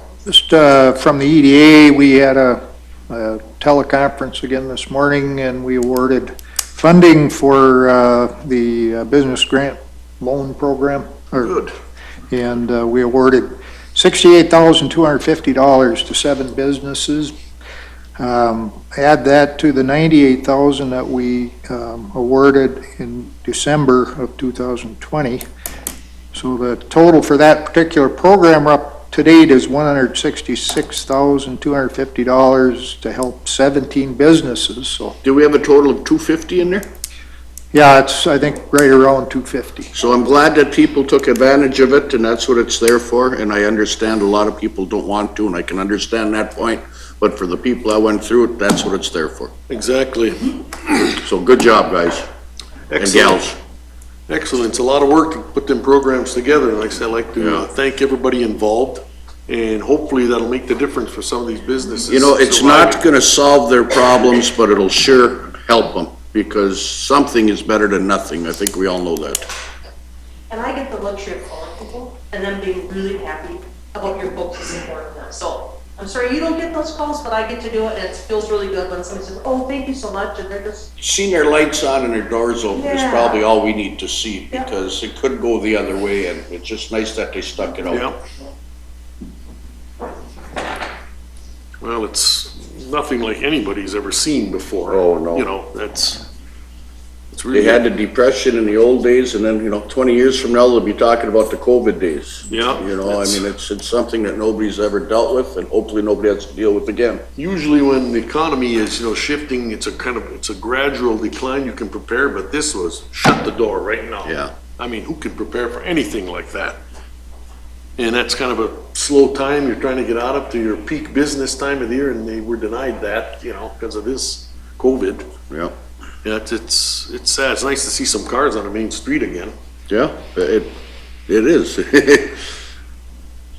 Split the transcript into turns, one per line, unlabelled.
Just, uh, from the EDA, we had a, a teleconference again this morning and we awarded funding for, uh, the uh, business grant loan program. or-
Good.
And uh, we awarded $68,250 to seven businesses. Um, Add that to the $98,000 that we um, awarded in December of 2020. So the total for that particular program up to date is $166,250 to help 17 businesses. So,
Do we have a total of two fifty in there?
yeah, it's, I think, right around 250.
So I'm glad that people took advantage of it, and that's what it's there for, and I understand a lot of people don't want to, and I can understand that point, but for the people that went through it, that's what it's there for.
Exactly.
So good job, guys and
Excellent.
gals.
Excellent. It's a lot of work to put them programs together. Like I said, I'd like to uh,
Yeah.
thank everybody involved. And hopefully that'll make the difference for some of these businesses.
You know, it's not
surviving.
gonna solve their problems, but it'll sure help them, because something is better than nothing. I think we all know that.
And I get the luxury of calling people and them being really happy about your folks' support of them. So I'm sorry you don't get those calls, but I get to do it and it feels really good when somebody says, oh, thank you so much, and they're just,
Seeing their lights on and their doors open is
Yeah.
probably all we need to see,
Yeah.
because it could go the other way, and it's just nice that they stuck it out.
Yeah. Well, it's nothing like anybody's ever seen before.
Oh, no.
You know, that's, it's
They
really,
had the depression in the old days, and then, you know, twenty years from now, they'll be talking about the COVID days.
Yeah,
You know, I
it's-
mean, it's, it's something that nobody's ever dealt with, and hopefully nobody has to deal with again.
usually when the economy is, you know, shifting, it's a kind of, it's a gradual decline. You can prepare, but this was shut the door right now.
Yeah.
I mean, who can prepare for anything like that? And that's kind of a slow time, you're trying to get out up to your peak business time of the year, and they were denied that, you know, because of this COVID.
Yeah.
Yeah, it's, it's, it's sad, it's nice to see some cars on the main street again.
Yeah, it, it is.